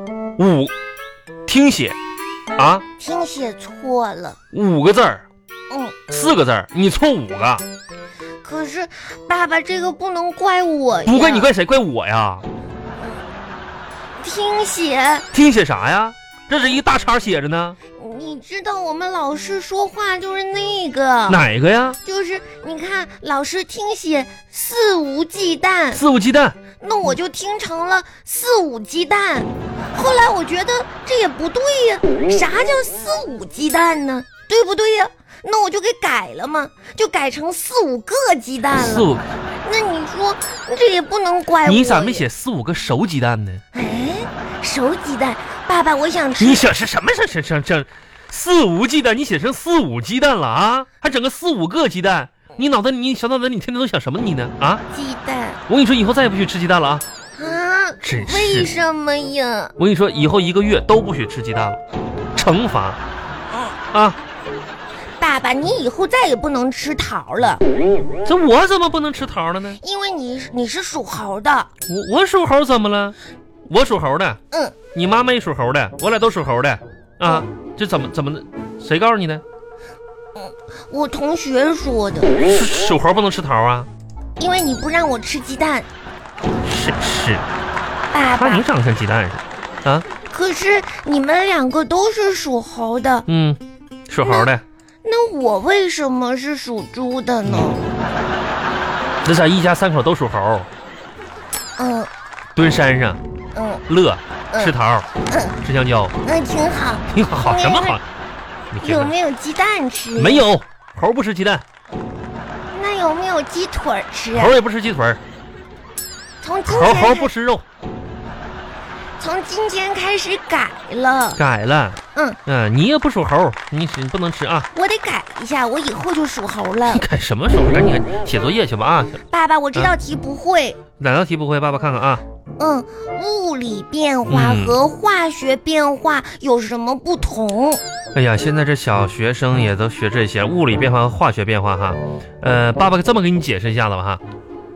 五，听写，啊，听写错了，五个字儿，嗯，四个字儿，你错五个，可是爸爸这个不能怪我呀，不怪你怪谁？怪我呀？听写，听写啥呀？这是一大叉写着呢，你知道我们老师说话就是那个，哪个呀？就是你看老师听写肆无忌惮，肆无忌惮，那我就听成了肆无忌惮。后来我觉得这也不对呀，啥叫肆无忌惮呢？对不对呀？那我就给改了嘛，就改成四五个鸡蛋四了。五，那你说这也不能怪哎我。你咋没？写四五个熟鸡蛋呢？哎，熟鸡蛋，爸爸，我想吃你写是什么是是是这肆无忌惮？你写成四五鸡蛋了啊？还整个四五个鸡蛋？你脑子里你小脑子里你天天都想什么你呢？啊！鸡蛋我跟你说，以后再也不许吃鸡蛋了啊！啊？真是为什么呀？我跟你说，以后一个月都不许吃鸡蛋了，惩罚啊！哦爸爸，你以后再也不能吃桃了，这我怎么不能吃桃了呢？因为你你是属猴的。我我属猴怎么了？我属猴的，嗯，你妈妈也属猴的，我俩都属猴的啊！这怎么怎么的？谁告诉你的？我同学说的，属属猴不能吃桃啊？因为你不让我吃鸡蛋，是是，爸看啊你爸。长得像鸡蛋似的啊！可是你们两个都是属猴的，嗯，属猴的，那我为什么是属猪的呢？那咱一家三口都属猴，嗯蹲山上嗯乐，嗯吃桃，嗯吃香蕉，嗯，挺好。你好什么好？你听有着没有鸡蛋吃？没。有，猴不吃鸡蛋，那有没有鸡腿儿吃？啊猴也不吃鸡腿儿，从今猴天猴不开吃肉，从今天开始改了，改了。嗯嗯，你也不属猴，你你不能吃啊！我得改一下，我以后就属猴了你。改什么时候？赶紧写作业去吧啊！爸爸，我这道题不会。哪道题不会？爸爸看看啊！嗯，物理变化嗯和化学变化有什么不同？哎呀，现在这小学生也都学这些物理变化和化学变化哈。呃，爸爸这么给你解释一下子吧哈。